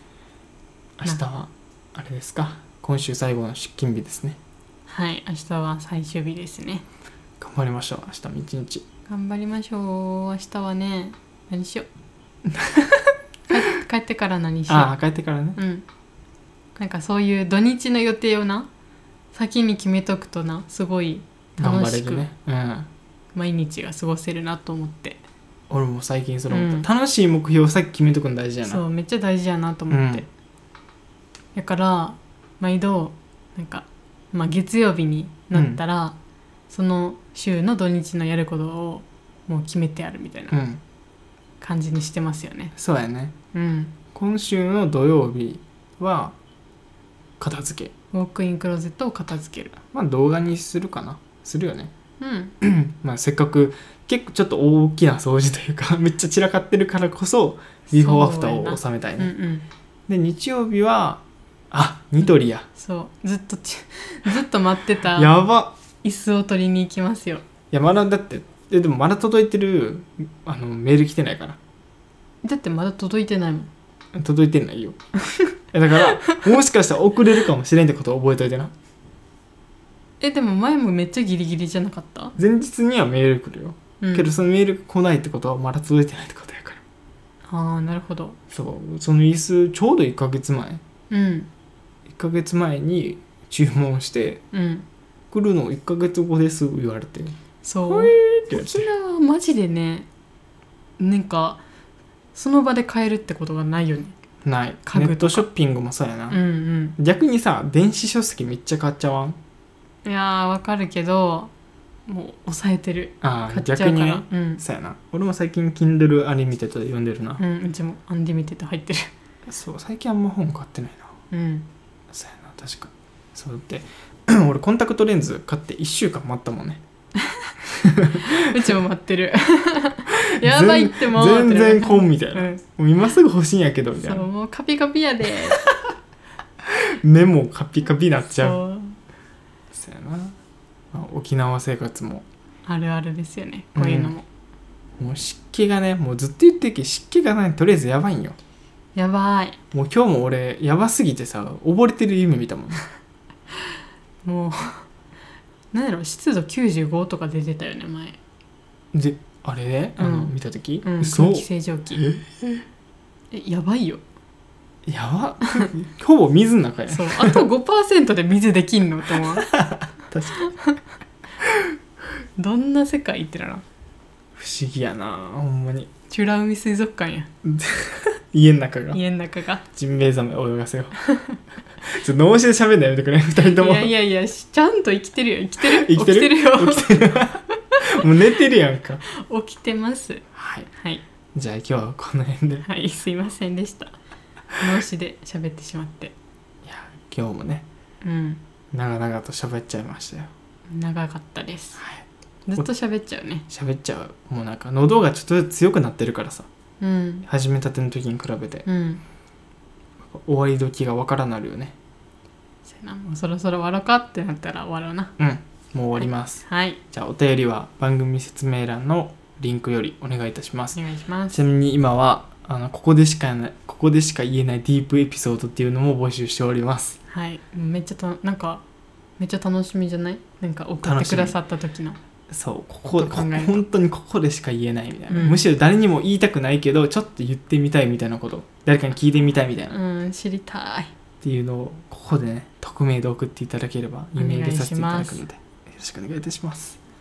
明日はあれですか今週最後の出勤日ですねはい明日は最終日ですね頑張りましょう明日も一日頑張りましょう明日はね何しよう 帰帰ってから何しようああ帰ってからねうん、なんかそういう土日の予定をな先に決めとくとなすごい頑楽張れしくるねうん毎日が過ごせるなと思って俺も最近それ思った、う楽しい目標をさっき決めとくの大事やなそうめっちゃ大事やなと思って、うんだから毎度なんか、まあ、月曜日になったら、その週の土日のやることをもう決めてあるみたいなうん感じにしてますよねそうやねうん今週の土曜日は片付けウォークインクローゼットを片付けるまあ動画にするかなするよねうんまあせっかく結構ちょっと大きな掃除というか めっちゃ散らかってるからこそビフォーアフターを収めたいうんうねんで日曜日はあニトリや、そうずっとちずっと待ってたやば椅子を取りに行きますよいやまだだってえでもまだ届いてるあのメール来てないからだってまだ届いてないもん届いてない よえだからもしかしたら遅れるかもしれんってことを覚えといてなえでも前もめっちゃギリギリじゃなかった、前日にはメール来るよ、うん、けどそのメール来ないってことはまだ届いてないってことやからああなるほどそうその椅子ちょうど1ヶ月前うん1ヶ月前に注文してうん来るの1ヶ月後です言われてそうほいって言われ沖て縄はマジでねなんかその場で買えるってことがないよねない家具ネとかットショッピングもそうやな、うん逆にさ電子書籍めっちゃ買っちゃわんうんいやーわかるけどもう抑えてるあ買あっちゃう逆からになうん、そうやな俺も最近 Kindle アニメテッドで読んでるな、うん、うちもアンディミテッド入ってるそう最近あんま本買ってないなうんそうやな確かそうだって 俺コンタクトレンズ買って1週間待ったもんねうちも待って るやばいってもう全然ここんみたいな、うん、もう今すぐ欲しいんやけどみたそいうなもうカピカピやで目もカピカピなっちゃうそうそうやな、まあ沖縄生活もあるあるですよねこういうのも、もう湿気がねもうずっと言ってるけど湿気がないとりあえずやばいんよやばいもう今日も俺やばすぎてさ溺れてる夢見たもんもう何やろ湿度95とか出てたよね前であれねあの、うん見た時、うんそう空気清浄機えやばいよやば ほぼ水の中やそうあと5%で水できんのって思う確かにどんな世界ってなら不思議やなほんまに美ら海水族館や家の中が家の中がジンベエザメ泳がせよ うちょっと脳死で喋んのやめてくれ二人いともやいやいやしちゃんと生きてるよ生きてる生きてるよもう寝てるやんか 起きてますはいはいじゃあ今日はこの辺でいはいすいませんでした脳死で喋ってしまってや今日もねうん長々と喋っちゃいましたよ長かったですはいずっと喋っちゃうね喋っちゃうもうなんか喉がちょっとずつ強くなってるからさうん始めたての時に比べてうん終わり時がわからなるよねせやなもうそろそろ終わろうかってなったら終わろうなうんもう終わりますはいじゃあお便りは番組説明欄のリンクよりお願いいたしますお願いしますちなみに今はあのここでしかなここでしか言えないディープエピソードっていうのも募集しておりますはいめっちゃたなんかめっちゃ楽しみじゃないなんか送っ楽てしくみださった時のそうこちこょっと考えるここ本当にここでしか言えないみたいな、うんむしろ誰にも言いたくないけどちょっと言ってみたいみたいなこと誰かに聞いてみたいみたいな、っうん知りたいていうのをここでね匿名で送っていただければお願い夢入れさせていただくのでよろしくお願いいたします